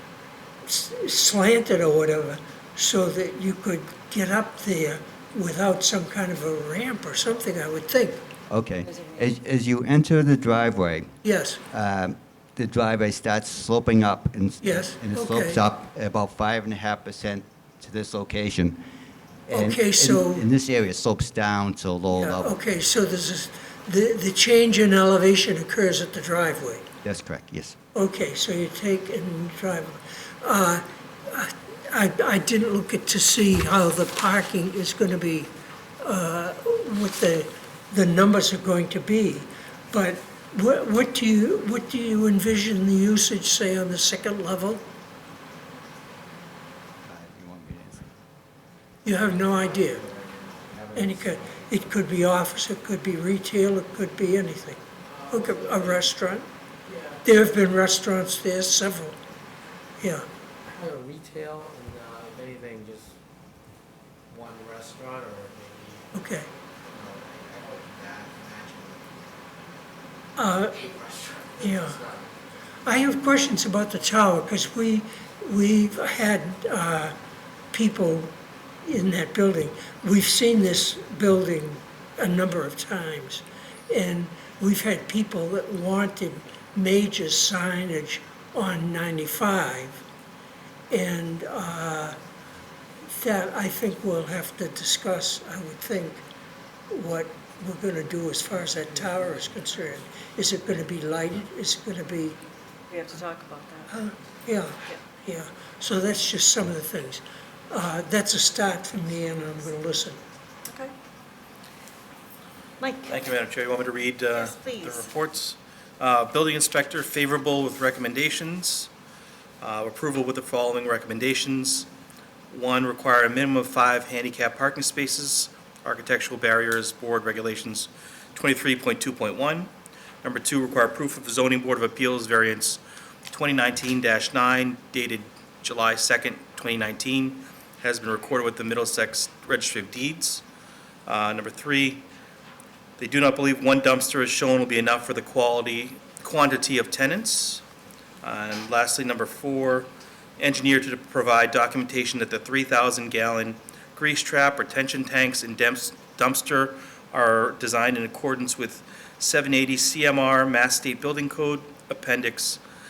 s- slanted or whatever, so that you could get up there without some kind of a ramp or something, I would think. okay. As, as you enter the driveway, Yes, um, the driveway starts sloping up and. Yes, And it okay. slopes up about five and a half percent to this location. And- Okay, and- so- And this area slopes down to a lower Yeah, level. okay, so this is, the, the change in elevation occurs at the driveway. That's correct, yes. Okay, so you take and drive. Uh, I, I didn't look at to see how the parking is going to be, uh, what the, the numbers are going to be. But what, what do you, what do you envision the usage, say, on the second level? You have no idea. And it could, it could be office, it could be retail, it could be anything. Look, a a restaurant. There have been restaurants there, several. Yeah, Kind of retail and, uh, if anything, just one restaurant or maybe, okay. you know, I hope that matches. Uh, Yeah. I have questions about the tower, because we, we've had uh, people in that building. We've seen this building a number of times, and we've had people that wanted major signage on 95, and uh, that I think we'll have to discuss, I would think, what we're going to do as far as that tower is concerned. Is it going to be lighted? Is it going to be, We have to talk about that. yeah, yeah. So that's just some of the things. Uh, That's a start for me, and I'm going to listen. Okay. Mike? Thank you, Madam Chair. You want me to read uh, Yes, please. the reports? Uh, Building inspector favorable with recommendations. Uh, Approval with the following recommendations. One, require a minimum of five handicap parking spaces, architectural barriers, board regulations 23.2.1. Number two, require proof of zoning board of appeals variance 2019-9 dated July 2nd, 2019, has been recorded with the Middlesex Registry of Deeds. Uh, Number three, they do not believe one dumpster is shown will be enough for the quality, quantity of tenants. Uh, And lastly, number four, engineer to provide documentation that the 3,000-gallon grease trap retention tanks and dumps- dumpster are designed in accordance with 780 CMR Mass State Building Code Appendix